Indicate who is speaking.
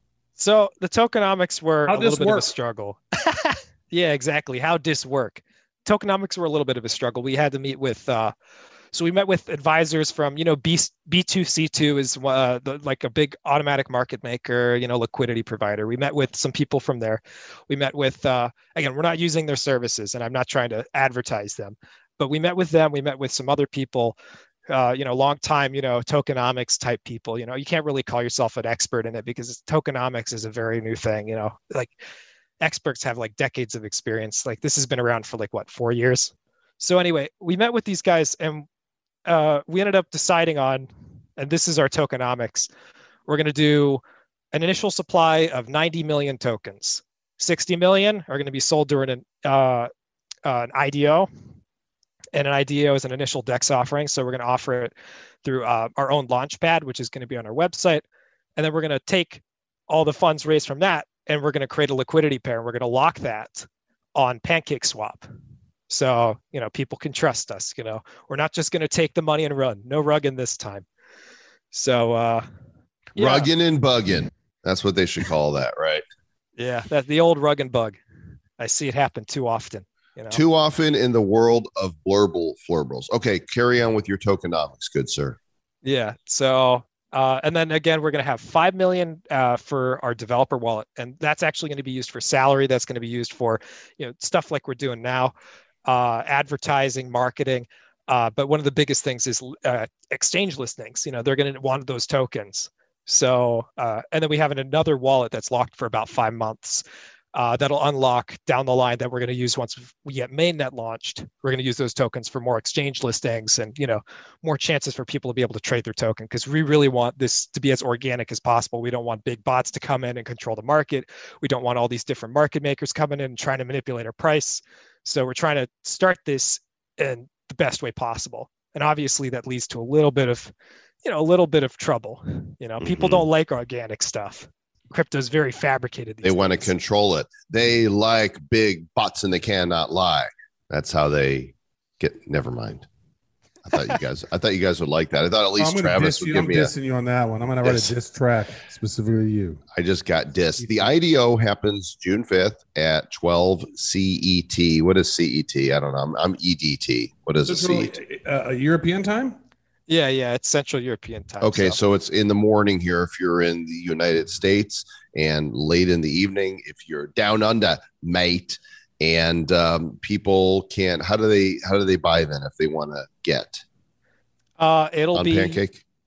Speaker 1: So the tokenomics were how a little bit work? of a struggle. yeah, exactly. How DIS work? Tokenomics were a little bit of a struggle. We had to meet with. Uh, so we met with advisors from, you know, B B2C2 is uh, the, like a big automatic market maker, you know, liquidity provider. We met with some people from there. We met with, uh, again, we're not using their services, and I'm not trying to advertise them, but we met with them. We met with some other people, uh, you know, long time, you know, tokenomics type people. You know, you can't really call yourself an expert in it because tokenomics is a very new thing. You know, like experts have like decades of experience. Like this has been around for like what four years. So anyway, we met with these guys and uh, we ended up deciding on, and this is our tokenomics. We're going to do an initial supply of 90 million tokens. 60 million are going to be sold during an, uh, uh, an IDO, and an IDO is an initial DEX offering. So we're going to offer it through uh, our own launchpad, which is going to be on our website, and then we're going to take all the funds raised from that, and we're going to create a liquidity pair, and we're going to lock that on Pancake Swap. So you know people can trust us. You know we're not just going to take the money and run. No rugging this time. So uh,
Speaker 2: yeah. rugging and bugging. That's what they should call that, right?
Speaker 1: Yeah, that the old rug and bug. I see it happen too often. You know?
Speaker 2: Too often in the world of blurble flurbles. Okay, carry on with your tokenomics, good sir.
Speaker 1: Yeah. So, uh, and then again, we're going to have five million uh, for our developer wallet, and that's actually going to be used for salary. That's going to be used for, you know, stuff like we're doing now, uh, advertising, marketing. Uh, but one of the biggest things is uh, exchange listings. You know, they're going to want those tokens. So, uh, and then we have another wallet that's locked for about five months. Uh, that'll unlock down the line that we're going to use once we get mainnet launched. We're going to use those tokens for more exchange listings and you know more chances for people to be able to trade their token because we really want this to be as organic as possible. We don't want big bots to come in and control the market. We don't want all these different market makers coming in and trying to manipulate our price. So we're trying to start this in the best way possible. And obviously that leads to a little bit of you know a little bit of trouble you know people mm-hmm. don't like organic stuff crypto is very fabricated
Speaker 2: they want to control it they like big butts and they cannot lie that's how they get never mind I thought you guys. I thought you guys would like that. I thought at least Travis would
Speaker 3: you.
Speaker 2: give
Speaker 3: I'm
Speaker 2: me
Speaker 3: dissing a, you on that one. I'm going to write a diss track specifically to you.
Speaker 2: I just got dissed. The IDO happens June 5th at 12 CET. What is CET? I don't know. I'm, I'm EDT. What is
Speaker 3: so
Speaker 2: a CET?
Speaker 3: Uh, a European time?
Speaker 1: Yeah, yeah, it's Central European time.
Speaker 2: Okay, so. so. it's in the morning here if you're in the United States, and late in the evening if you're down under, mate. And um, people can. How do they? How do they buy then if they want to get?
Speaker 1: Uh, it'll
Speaker 2: on
Speaker 1: be
Speaker 2: Pancake.